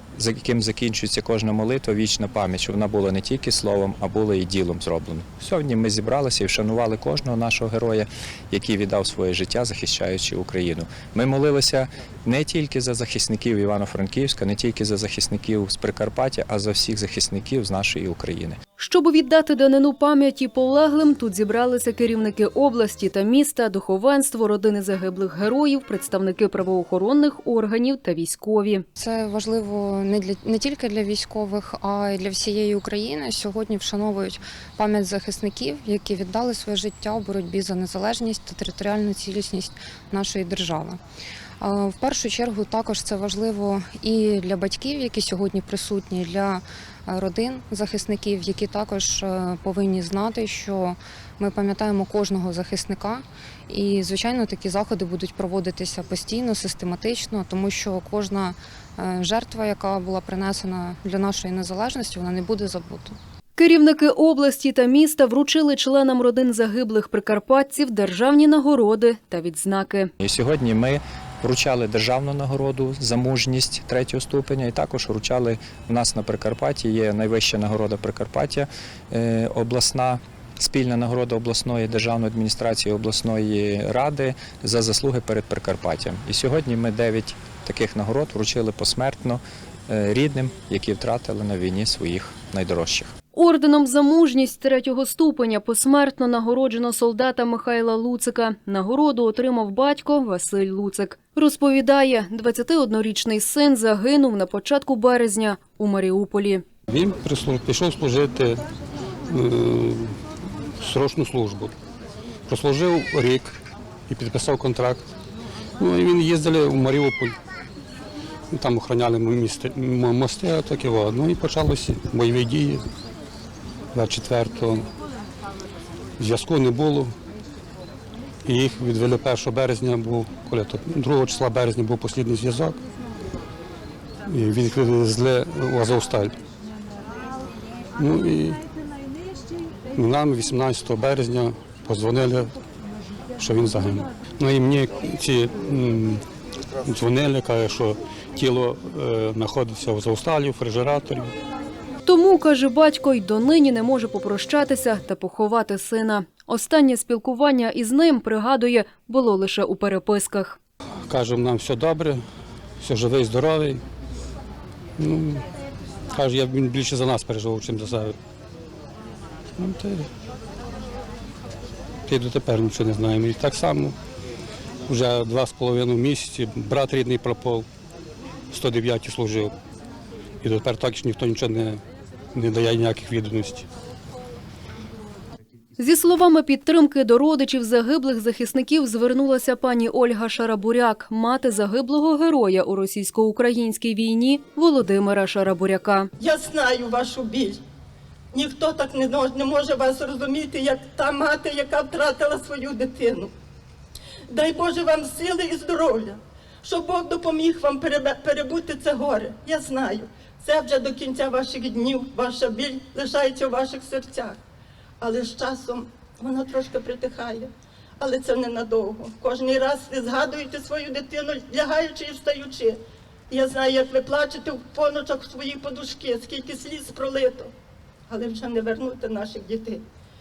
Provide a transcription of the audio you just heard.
за яким закінчується кожна молитва, вічна пам'ять, щоб вона була не тільки словом, а була і ділом зроблена. Сьогодні ми зібралися і вшанували кожного нашого героя, який віддав своє життя, захищаючи Україну. Ми молилися не тільки за захисників Івано-Франківська, не тільки за захисників з Прикарпаття, а за всіх захисників з нашої України. Щоб віддати данину пам'яті полеглим, тут зібралися керівники області та міста, духовенство, родини загиблих героїв, представники правоохоронних органів та військові. Це важливо не для не тільки для військових, а й для всієї України. Сьогодні вшановують пам'ять захисників, які віддали своє життя у боротьбі за незалежність та територіальну цілісність нашої держави. В першу чергу також це важливо і для батьків, які сьогодні присутні, для е, родин захисників, які також е, повинні знати, що ми пам'ятаємо кожного захисника, і звичайно такі заходи будуть проводитися постійно, систематично, тому що кожна е, жертва, яка була принесена для нашої незалежності, вона не буде забута. Керівники області та міста вручили членам родин загиблих прикарпатців державні нагороди та відзнаки. І сьогодні ми вручали державну нагороду за мужність третього ступеня, і також вручали у нас на Прикарпатті. Є найвища нагорода Прикарпаття е, обласна. Спільна нагорода обласної державної адміністрації обласної ради за заслуги перед Прикарпаттям. І сьогодні ми дев'ять таких нагород вручили посмертно е, рідним, які втратили на війні своїх найдорожчих. Орденом за мужність третього ступеня посмертно нагороджено солдата Михайла Луцика. Нагороду отримав батько Василь Луцик. Розповідає, 21-річний син загинув на початку березня у Маріуполі. Він пішов служити е, срочну службу. Прослужив рік і підписав контракт. Ну і він їздили в Маріуполь. Там охороняли мости, так і во. Ну і почалися бойові дії 24-го. Зв'язку не було. І їх відвели 1 березня, був, коли то 2 числа березня був послідний зв'язок. І відвезли в Азовсталь. Ну і нам 18 березня подзвонили, що він загинув. Ну і мені ці дзвонили, каже, що тіло е, знаходиться в Азовсталі, в фрижераторі. Тому, каже батько, й донині не може попрощатися та поховати сина. Останнє спілкування із ним, пригадує, було лише у переписках. Каже, нам все добре, все живий, здоровий. Ну, каже, я більше за нас переживав, чим за себе. Ну, й- та дотепер нічого не знаємо. І так само вже два з половиною місяці брат рідний пропав, 109 служив. І дотепер також ніхто нічого не, не дає ніяких відомостей. Зі словами підтримки до родичів загиблих захисників звернулася пані Ольга Шарабуряк, мати загиблого героя у російсько-українській війні Володимира Шарабуряка. Я знаю вашу біль. Ніхто так не, мож- не може вас зрозуміти, як та мати, яка втратила свою дитину. Дай Боже вам сили і здоров'я, щоб Бог допоміг вам перебути це горе. Я знаю, це вже до кінця ваших днів, ваша біль лишається у ваших серцях. Але з часом вона трошки притихає. Але це ненадовго. Кожний раз ви згадуєте свою дитину, лягаючи і встаючи. Я знаю, як ви плачете в поночах свої подушки, скільки сліз пролито, але вже не вернути наших дітей.